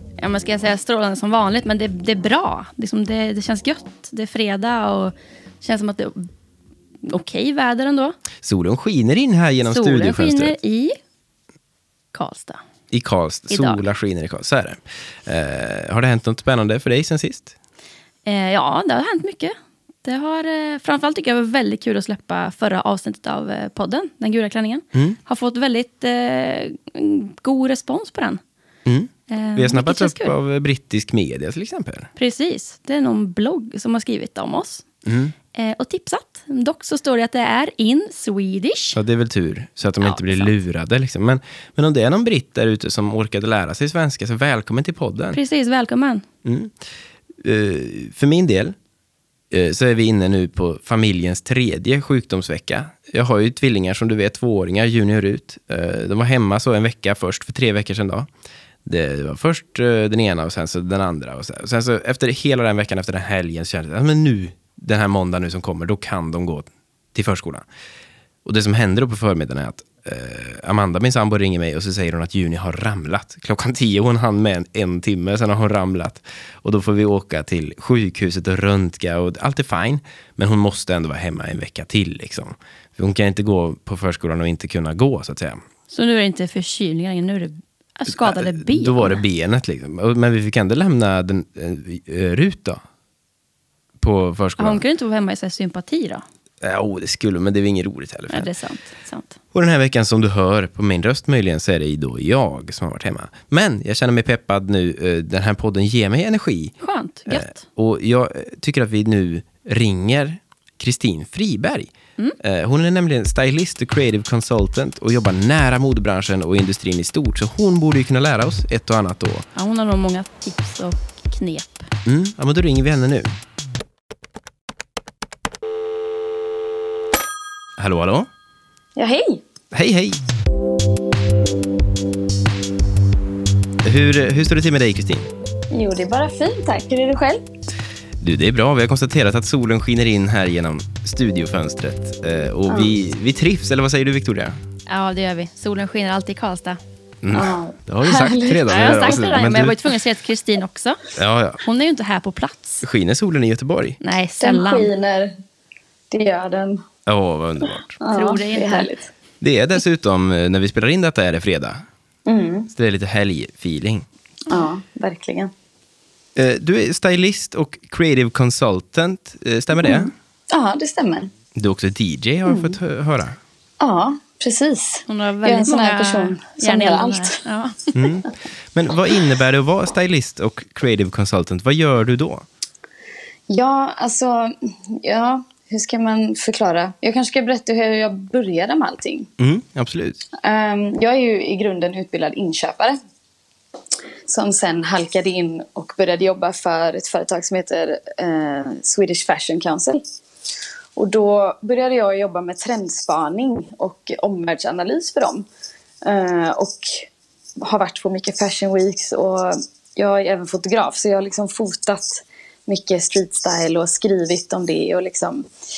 Ja, men ska jag säga strålande som vanligt, men det, det är bra. Liksom det, det känns gött. Det är fredag och det känns som att det är okej väder ändå. Solen skiner in här genom Solen studiofönstret. skiner i Karlstad. I Karlstad. Idag. Sola skiner i Karlstad. Så är det. Eh, har det hänt något spännande för dig sen sist? Eh, ja, det har hänt mycket. Det har, eh, framförallt tycker jag det var väldigt kul att släppa förra avsnittet av eh, podden, Den gula klänningen. Mm. Har fått väldigt eh, god respons på den. Mm. Eh, Vi har snappats upp av brittisk media till exempel. Precis, det är någon blogg som har skrivit om oss. Mm. Eh, och tipsat. Dock så står det att det är in Swedish. Ja, det är väl tur, så att de Ja, inte blir sant. lurade. Liksom. Men, men om det är någon britt där ute som orkade lära sig svenska, så välkommen till podden. Precis, välkommen. Eh, för min del eh, så är vi inne nu på familjens tredje sjukdomsvecka. Jag har ju tvillingar som du vet, tvååringar, junior ut. Eh, de var hemma så en vecka först, för tre veckor sedan. Då. Det var först eh, den ena och sen så den andra. Och sen, och sen så efter hela den veckan, efter den helgen, så kände jag att men nu, den här måndagen nu som kommer, då kan de gå till förskolan. Och det som händer då på förmiddagen är att eh, Amanda, min sambo, ringer mig och så säger hon att Juni har ramlat. Klockan tio, hon hann med en, en timme, sen har hon ramlat. Och då får vi åka till sjukhuset och röntga och allt är fine. Men hon måste ändå vara hemma en vecka till. Liksom. För hon kan inte gå på förskolan och inte kunna gå, så att säga. Så nu är det inte förkylningar, nu är det skadade ben. Då var det benet. Liksom. Men vi fick ändå lämna den, äh, Rut då. På förskolan. Hon kunde inte vara hemma i så här sympati då. Ja, oh, det skulle men det är inget roligt heller. Ja, det är sant. sant. Och den här veckan som du hör på min röst möjligen så är det då jag som har varit hemma. Men jag känner mig peppad nu. Eh, Den här podden ger mig energi. Skönt, Eh, gött. Och jag eh, tycker att vi nu ringer Kristin Friberg. Mm. Eh, Hon är nämligen stylist och creative consultant och jobbar nära modebranschen och industrin i stort. Så hon borde ju kunna lära oss ett och annat då. Ja, hon har nog många tips och knep. Mm. Ja, men då ringer vi henne nu. Hallå, hallå? Ja, hej! Hej, hej! Hur, hur står det till med dig, Kristin? Jo, det är bara fint tack. Hur är det själv? Du, det är bra. Vi har konstaterat att solen skiner in här genom studiofönstret. Eh, och vi, vi trivs, eller vad säger du, Victoria? Ja, det gör vi. Solen skiner alltid i Karlstad. Mm. Ja. Det har du sagt redan. Ja, jag det har sagt det avsnittet, där, men, men jag var ju tvungen att säga till Kristin också. ja, ja. Hon är ju inte här på plats. Skiner solen i Göteborg? Nej, Den sällan. skiner. Det gör den. Åh, vad underbart. Ja, Tror det Det inte. är härligt. Det är dessutom, eh, när vi spelar in detta, är det fredag. Mm. Så det är lite helgfeeling. Ja, verkligen. Eh, Du är stylist och creative consultant, stämmer det? Ja, det stämmer. Du är också DJ, har jag fått hö- höra. Ja, precis. Hon har Jag är en väldigt sån här person som gör allt. Ja. Mm. Men vad innebär det att vara stylist och creative consultant? Vad gör du då? Ja, alltså, ja, hur ska man förklara? Jag kanske ska berätta hur jag började med allting. Mm, absolut. Ehm, jag är ju i grunden utbildad inköpare. Som sen halkade in och började jobba för ett företag som heter eh, Swedish Fashion Council. Och då började jag jobba med trendspaning och omvärldsanalys för dem. Eh, och har varit på mycket fashion weeks och jag är även fotograf så jag har liksom fotat mycket street style och skrivit om det och liksom